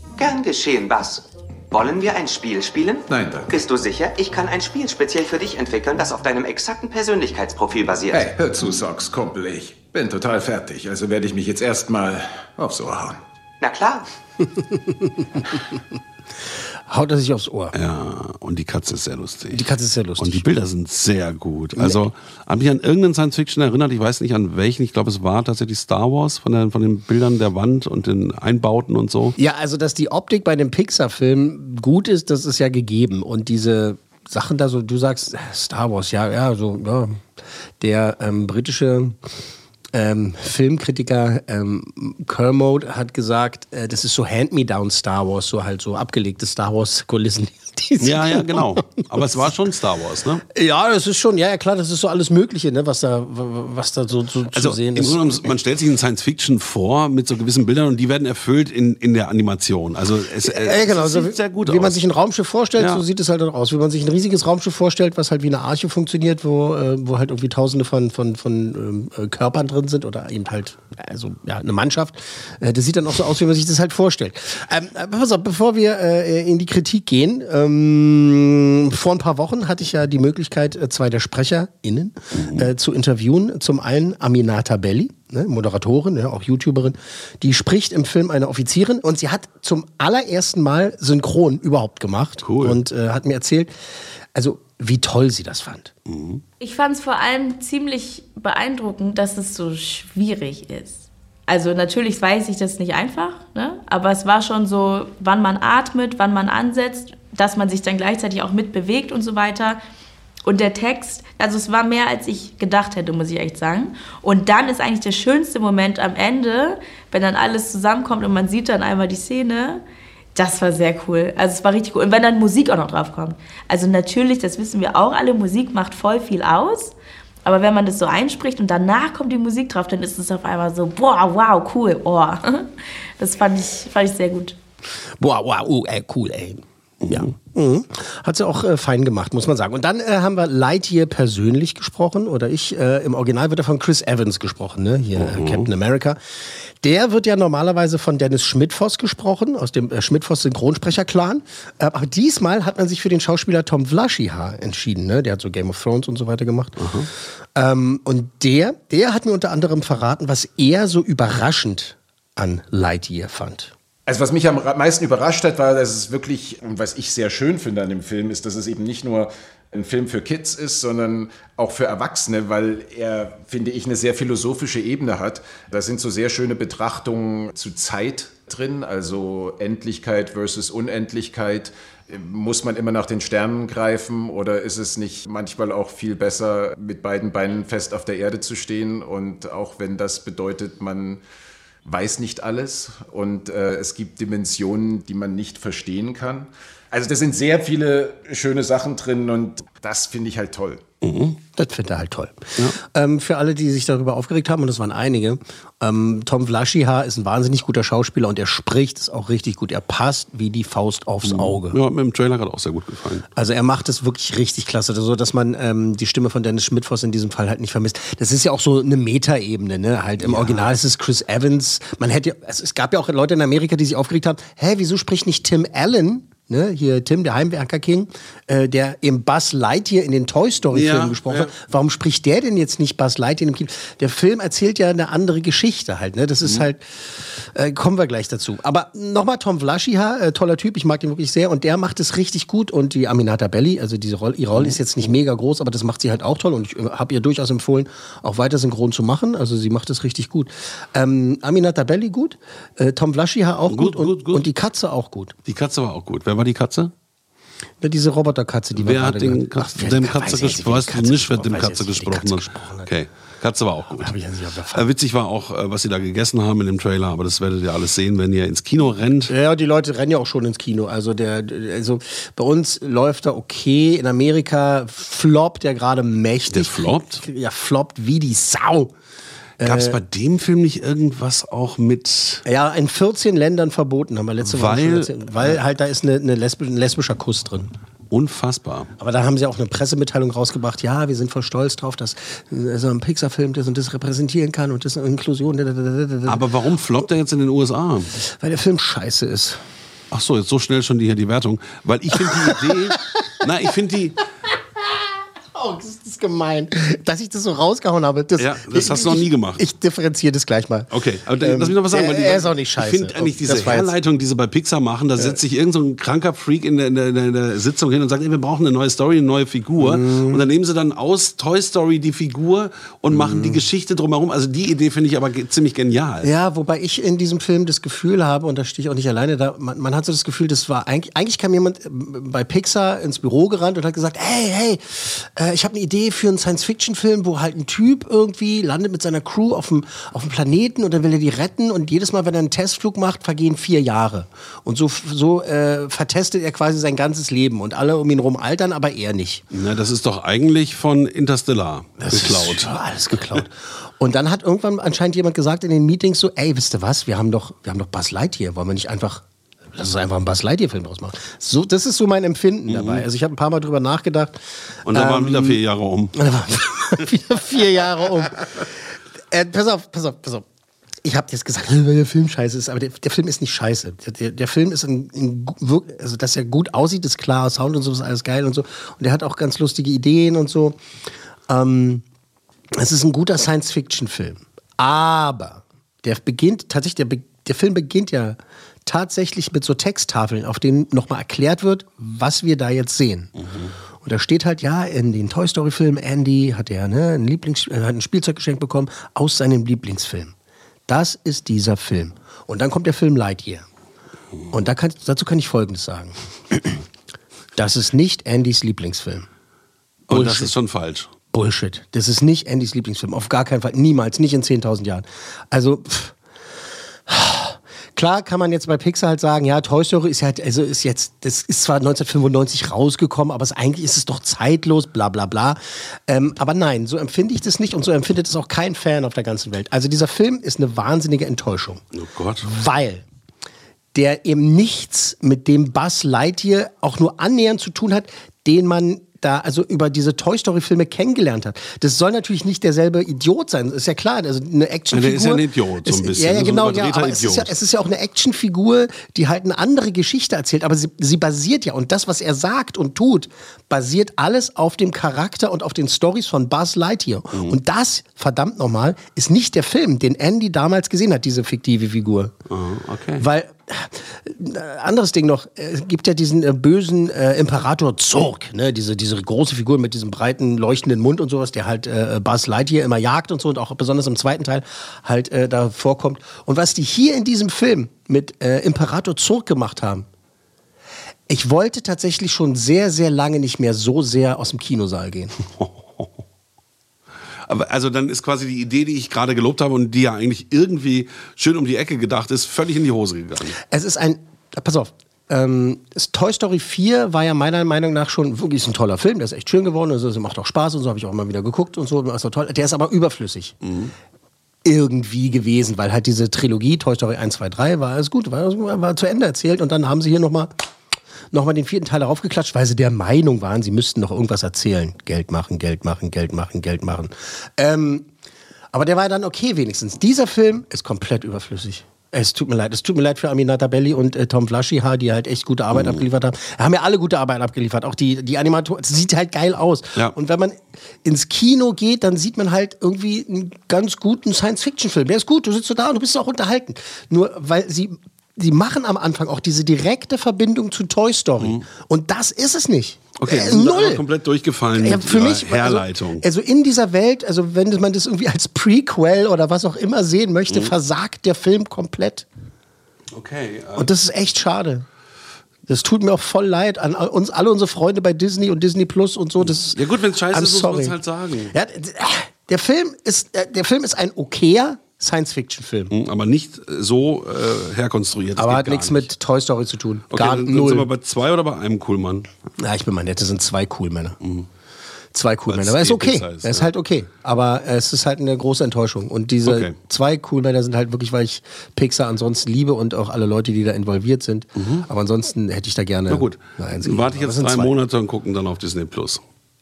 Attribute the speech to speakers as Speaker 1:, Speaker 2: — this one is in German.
Speaker 1: Gern geschehen, Buzz. Wollen wir ein Spiel spielen?
Speaker 2: Nein, danke.
Speaker 1: Bist du sicher? Ich kann ein Spiel speziell für dich entwickeln, das auf deinem exakten Persönlichkeitsprofil basiert.
Speaker 2: Hey, hör zu, Socks, Kumpel. Ich bin total fertig, also werde ich mich jetzt erstmal aufs Ohr hauen.
Speaker 1: Na klar.
Speaker 3: Haut er sich aufs Ohr.
Speaker 4: Ja, und die Katze ist sehr lustig.
Speaker 3: Die Katze ist sehr lustig.
Speaker 4: Und die Bilder sind sehr gut. Also, habe mich an irgendeinen Science-Fiction erinnert, ich weiß nicht an welchen, ich glaube, es war tatsächlich Star Wars von, der, von den Bildern der Wand und den Einbauten und so.
Speaker 3: Ja, also dass die Optik bei dem Pixar-Film gut ist, das ist ja gegeben. Und diese Sachen da so, du sagst Star Wars, ja, ja, so, ja. Der ähm, britische ähm, Filmkritiker ähm, Kermode hat gesagt, äh, das ist so Hand-Me-Down Star Wars, so halt so abgelegte Star Wars-Kulissen. die
Speaker 4: Ja, ja, genau. Aber es war schon Star Wars, ne?
Speaker 3: Ja, das ist schon, ja, ja, klar, das ist so alles Mögliche, ne, was da, was da so, so
Speaker 4: Also
Speaker 3: zu sehen
Speaker 4: im
Speaker 3: ist.
Speaker 4: Grunde man stellt sich in Science Fiction vor mit so gewissen Bildern und die werden erfüllt in, in der Animation. Also es, äh,
Speaker 3: Ja, genau.
Speaker 4: es sieht sehr gut
Speaker 3: wie
Speaker 4: aus.
Speaker 3: man sich ein Raumschiff vorstellt,
Speaker 4: Ja.
Speaker 3: so sieht es halt auch aus. Wie man sich ein riesiges Raumschiff vorstellt, was halt wie eine Arche funktioniert, wo, äh, wo halt irgendwie tausende von, von, von ähm, äh, Körpern drin sind oder eben halt, also ja, eine Mannschaft. Äh, das sieht dann auch so aus, wie man sich das halt vorstellt. Ähm, äh, pass auf, bevor wir äh, in die Kritik gehen, ähm, vor ein paar Wochen hatte ich ja die Möglichkeit, äh, zwei der SprecherInnen äh, zu interviewen. Zum einen Aminata Belli, ne, Moderatorin, ja, auch YouTuberin, die spricht im Film eine Offizierin und sie hat zum allerersten Mal Synchron überhaupt gemacht
Speaker 4: Cool.
Speaker 3: und äh, hat mir erzählt, also wie toll sie das fand.
Speaker 5: Ich fand es vor allem ziemlich beeindruckend, dass es so schwierig ist. Also natürlich weiß ich das nicht einfach, ne? aber es war schon so, wann man atmet, wann man ansetzt, dass man sich dann gleichzeitig auch mitbewegt und so weiter. Und der Text, also es war mehr, als ich gedacht hätte, muss ich echt sagen. Und dann ist eigentlich der schönste Moment am Ende, wenn dann alles zusammenkommt und man sieht dann einmal die Szene. Das war sehr cool. Also es war richtig cool. Und wenn dann Musik auch noch drauf kommt. Also natürlich, das wissen wir auch alle, Musik macht voll viel aus. Aber wenn man das so einspricht und danach kommt die Musik drauf, dann ist es auf einmal so, boah, wow, cool, oh. Das fand ich, fand ich sehr gut.
Speaker 3: Boah, wow, oh, ey, cool, ey. Ja. Mhm. Hat sie auch äh, fein gemacht, muss man sagen. Und dann äh, haben wir Lightyear persönlich gesprochen, oder ich, äh, im Original wird er von Chris Evans gesprochen, ne? Hier, äh, Captain America. Der wird ja normalerweise von Dennis Schmidtfoss gesprochen, aus dem äh, Schmidtfoss-Synchronsprecher-Clan. Äh, aber diesmal hat man sich für den Schauspieler Tom Vlaschiha entschieden, ne? Der hat so Game of Thrones und so weiter gemacht. Ähm, und der, der hat mir unter anderem verraten, was er so überraschend an Lightyear fand.
Speaker 2: Also was mich am meisten überrascht hat, war, dass es wirklich, und was ich sehr schön finde an dem Film, ist, dass es eben nicht nur ein Film für Kids ist, sondern auch für Erwachsene, weil er, finde ich, eine sehr philosophische Ebene hat. Da sind so sehr schöne Betrachtungen zu Zeit drin, also Endlichkeit versus Unendlichkeit. Muss man immer nach den Sternen greifen oder ist es nicht manchmal auch viel besser, mit beiden Beinen fest auf der Erde zu stehen? Und auch wenn das bedeutet, man weiß nicht alles und äh, es gibt Dimensionen, die man nicht verstehen kann. Also da sind sehr viele schöne Sachen drin und das finde ich halt toll.
Speaker 3: Das findet er halt toll. Ähm, für alle, die sich darüber aufgeregt haben, und das waren einige, ähm, Tom Vlaschiha ist ein wahnsinnig guter Schauspieler und er spricht es auch richtig gut. Er passt wie die Faust aufs Auge.
Speaker 4: Ja, mit dem Trailer gerade auch sehr gut gefallen.
Speaker 3: Also er macht es wirklich richtig klasse, so dass man ähm, die Stimme von Dennis Schmidtfoss in diesem Fall halt nicht vermisst. Das ist ja auch so eine Metaebene, ne? Halt im Original ist es Chris Evans. Man hätte, ja- es, es gab ja auch Leute in Amerika, die sich aufgeregt haben. Hä, wieso spricht nicht Tim Allen? Ne, hier Tim, der Heimwerker King, äh, der im Buzz Lightyear in den Toy Story Filmen
Speaker 4: Ja,
Speaker 3: gesprochen
Speaker 4: ja.
Speaker 3: hat. Warum spricht der denn jetzt nicht Buzz Lightyear im Kino? Der Film erzählt ja eine andere Geschichte halt. Ne? Das ist halt, äh, kommen wir gleich dazu. Aber nochmal Tom Vlaschiha, äh, toller Typ, ich mag den wirklich sehr und der macht es richtig gut und die Aminata Belli, also diese Rolle, ihre Rolle ist jetzt nicht mega groß, aber das macht sie halt auch toll und ich äh, habe ihr durchaus empfohlen, auch weiter synchron zu machen. Also sie macht es richtig gut. Ähm, Aminata Belli gut, äh, Tom Vlaschiha auch gut,
Speaker 4: Gut,
Speaker 3: und,
Speaker 4: gut,
Speaker 3: und die Katze auch gut.
Speaker 4: Die Katze war auch gut. Wer war die Katze?
Speaker 3: Ne, diese Roboterkatze, die
Speaker 4: Wer hat den
Speaker 3: Ach,
Speaker 4: dem Katze gesprochen? Weißt du nicht, wer dem Katze gesprochen hat? Okay. Katze war auch gut.
Speaker 3: Pfanne.
Speaker 4: Äh, witzig war auch, äh, was sie da gegessen haben in dem Trailer, aber das werdet ihr alles sehen, wenn ihr ins Kino rennt.
Speaker 3: Ja, die Leute rennen ja auch schon ins Kino. Also der, also bei uns läuft er okay. In Amerika floppt er gerade mächtig.
Speaker 4: Der floppt?
Speaker 3: Ja, floppt wie die Sau.
Speaker 4: Gab
Speaker 3: Äh,
Speaker 4: es bei dem Film nicht irgendwas auch mit.
Speaker 3: Ja, in 14 Ländern verboten, haben wir letzte Woche
Speaker 4: Weil-
Speaker 3: schon erzählt. Weil halt da ist eine, eine lesbisch, ein lesbischer Kuss drin.
Speaker 4: Unfassbar.
Speaker 3: Aber da haben sie auch eine Pressemitteilung rausgebracht. Ja, wir sind voll stolz drauf, dass äh, so ein Pixar-Film das und das repräsentieren kann und das Inklusion.
Speaker 4: Aber warum floppt er jetzt in den USA?
Speaker 3: Weil der Film scheiße ist.
Speaker 4: Ach so, jetzt so schnell schon die, hier die Wertung. Weil ich finde die Idee, na, ich finde die,
Speaker 3: Oh, das ist gemein, dass ich das so rausgehauen habe. Das,
Speaker 4: Ja, das hast du noch nie gemacht.
Speaker 3: Ich, ich differenziere das gleich mal.
Speaker 4: Okay, aber dann, lass mich noch was sagen. weil die-
Speaker 3: er ist auch nicht scheiße.
Speaker 4: Ich finde eigentlich diese
Speaker 3: war jetzt-
Speaker 4: Herleitung, die sie bei Pixar machen, da setzt sich irgend so kranker Freak in der, in der, in der Sitzung hin und sagt, ey, wir brauchen eine neue Story, eine neue Figur.
Speaker 3: Mhm.
Speaker 4: Und dann nehmen sie dann aus Toy Story die Figur und machen die Geschichte drumherum. Also die Idee finde ich aber ziemlich genial.
Speaker 3: Ja, wobei ich in diesem Film das Gefühl habe, und da stehe ich auch nicht alleine da, man, man hat so das Gefühl, das war eigentlich, eigentlich kam jemand äh, bei Pixar ins Büro gerannt und hat gesagt, hey, hey, äh, ich habe eine Idee für einen Science-Fiction-Film, wo halt ein Typ irgendwie landet mit seiner Crew auf dem, auf dem Planeten und dann will er die retten und jedes Mal, wenn er einen Testflug macht, vergehen vier Jahre. Und so, so äh, vertestet er quasi sein ganzes Leben und alle um ihn rum altern, aber er nicht.
Speaker 4: Na, das ist doch eigentlich von Interstellar
Speaker 3: Das ist
Speaker 4: geklaut.
Speaker 3: schon alles geklaut. Und dann hat irgendwann anscheinend jemand gesagt in den Meetings so, ey, wisst ihr was, wir haben doch, wir haben doch Buzz Lightyear, wollen wir nicht einfach, lass uns einfach einen Buzz Lightyear-Film draus machen. So, das ist so mein Empfinden dabei. Also ich habe ein paar Mal drüber nachgedacht.
Speaker 4: Und da waren
Speaker 3: Ähm,
Speaker 4: wieder vier Jahre um.
Speaker 3: Und dann waren wieder vier Jahre um. Äh, pass auf, pass auf, pass auf. Ich habe jetzt gesagt, weil der Film scheiße ist, aber der, der Film ist nicht scheiße. Der, der, Film ist ein, ein also dass er gut aussieht, ist klar, Sound und so ist alles geil und so. Und der hat auch ganz lustige Ideen und so. Ähm, es ist ein guter Science-Fiction-Film. Aber der beginnt, tatsächlich, der, der Film beginnt ja tatsächlich mit so Texttafeln, auf denen nochmal erklärt wird, was wir da jetzt sehen. Und da steht halt, ja, in den Toy Story-Filmen, Andy hat ja ne, ein, Lieblings äh, hat ein Spielzeug geschenkt bekommen aus seinem Lieblingsfilm. Das ist dieser Film. Und dann kommt der Film Lightyear. Und da kann, dazu kann ich Folgendes sagen. Das ist nicht Andys Lieblingsfilm.
Speaker 4: Und das
Speaker 3: Bullshit.
Speaker 4: ist schon falsch.
Speaker 3: Bullshit. Das ist nicht Andys Lieblingsfilm. Auf gar keinen Fall. Niemals. Nicht in 10.000 Jahren. Also, pff. Klar kann man jetzt bei Pixar halt sagen, ja, Toy Story ist ja halt, also ist jetzt, das ist zwar 1995 rausgekommen, aber es, eigentlich ist es doch zeitlos, bla bla bla. Ähm, aber nein, so empfinde ich das nicht und so empfindet es auch kein Fan auf der ganzen Welt. Also dieser Film ist eine wahnsinnige Enttäuschung.
Speaker 4: Oh Gott.
Speaker 3: Weil der eben nichts mit dem Buzz Lightyear auch nur annähernd zu tun hat, den man da also über diese Toy Story Filme kennengelernt hat. Das soll natürlich nicht derselbe Idiot sein, ist ja klar. Also eine Actionfigur.
Speaker 4: der ist ja ein Idiot, so ein bisschen,
Speaker 3: Ja, ja
Speaker 4: so ein
Speaker 3: genau. Ja,
Speaker 4: überdrehter
Speaker 3: aber es ist ja, es ist ja auch eine Actionfigur, die halt eine andere Geschichte erzählt, aber sie, sie basiert ja und das, was er sagt und tut, basiert alles auf dem Charakter und auf den Stories von Buzz Lightyear.
Speaker 4: Mhm.
Speaker 3: Und das, verdammt nochmal, ist nicht der Film, den Andy damals gesehen hat, diese fiktive Figur.
Speaker 4: okay.
Speaker 3: Weil, anderes Ding noch, es gibt ja diesen äh, bösen äh, Imperator Zorg, ne? diese, diese große Figur mit diesem breiten, leuchtenden Mund und sowas, der halt äh, Buzz Lightyear immer jagt und so und auch besonders im zweiten Teil halt äh, da vorkommt. Und was die hier in diesem Film mit äh, Imperator Zorg gemacht haben, ich wollte tatsächlich schon sehr, sehr lange nicht mehr so sehr aus dem Kinosaal gehen.
Speaker 4: Aber also dann ist quasi die Idee, die ich gerade gelobt habe und die ja eigentlich irgendwie schön um die Ecke gedacht ist, völlig in die Hose gegangen.
Speaker 3: Es ist ein, pass auf, ähm, Toy Story 4 war ja meiner Meinung nach schon wirklich ein toller Film. Der ist echt schön geworden, also, macht auch Spaß und so, habe ich auch immer wieder geguckt und so. Das auch toll. Der ist aber überflüssig. Irgendwie gewesen, weil halt diese Trilogie Toy Story 1, 2, 3 war alles gut, war, war zu Ende erzählt und dann haben sie hier nochmal noch mal den vierten Teil darauf geklatscht, weil sie der Meinung waren, sie müssten noch irgendwas erzählen. Geld machen, Geld machen, Geld machen, Geld machen. Ähm, aber der war dann okay wenigstens. Dieser Film ist komplett überflüssig. Es tut mir leid. Es tut mir leid für Aminata Belli und äh, Tom Flaschiha, die halt echt gute Arbeit abgeliefert haben. Haben ja alle gute Arbeit abgeliefert. Auch die, die Animatoren. Es sieht halt geil aus.
Speaker 4: Ja.
Speaker 3: Und wenn man ins Kino geht, dann sieht man halt irgendwie einen ganz guten Science-Fiction-Film. Der ist gut. Du sitzt so da und du bist auch unterhalten. Nur weil sie. Sie machen am Anfang auch diese direkte Verbindung zu Toy Story. Und das ist es nicht.
Speaker 4: Okay,
Speaker 3: äh, null.
Speaker 4: komplett durchgefallen
Speaker 3: Ja, für mich,
Speaker 4: Herleitung.
Speaker 3: Also, also in dieser Welt, also wenn man das irgendwie als Prequel oder was auch immer sehen möchte,
Speaker 4: Mhm.
Speaker 3: versagt der Film komplett.
Speaker 4: okay, äh,
Speaker 3: Und das ist echt schade. Das tut mir auch voll leid an uns, alle unsere Freunde bei Disney und Disney Plus und so. Das
Speaker 4: Ja gut, wenn's scheiße
Speaker 3: I'm
Speaker 4: ist, muss man's
Speaker 3: sorry.
Speaker 4: halt sagen.
Speaker 3: Ja, d- der Film ist, äh, der Film ist ein okayer Science-Fiction-Film.
Speaker 4: Hm, aber nicht so äh, herkonstruiert. Das
Speaker 3: Aber hat nichts
Speaker 4: nicht.
Speaker 3: mit Toy Story zu tun.
Speaker 4: Okay,
Speaker 3: Gar
Speaker 4: dann, dann sind wir
Speaker 3: null.
Speaker 4: bei zwei oder bei einem Coolmann.
Speaker 3: Ja, ich bin mal nett, das sind zwei cool Männer. Zwei cool
Speaker 4: Weil's
Speaker 3: Männer. Aber ist
Speaker 4: eh
Speaker 3: okay.
Speaker 4: Pizza ist,
Speaker 3: ist halt okay. Aber es ist halt eine große Enttäuschung. Und diese
Speaker 4: Okay.
Speaker 3: zwei cool Männer sind halt wirklich, weil ich Pixar ansonsten liebe und auch alle Leute, die da involviert sind. Aber ansonsten hätte ich da gerne.
Speaker 4: Na gut, warte ich jetzt
Speaker 3: es
Speaker 4: drei
Speaker 3: zwei.
Speaker 4: Monate und gucken dann auf Disney Plus.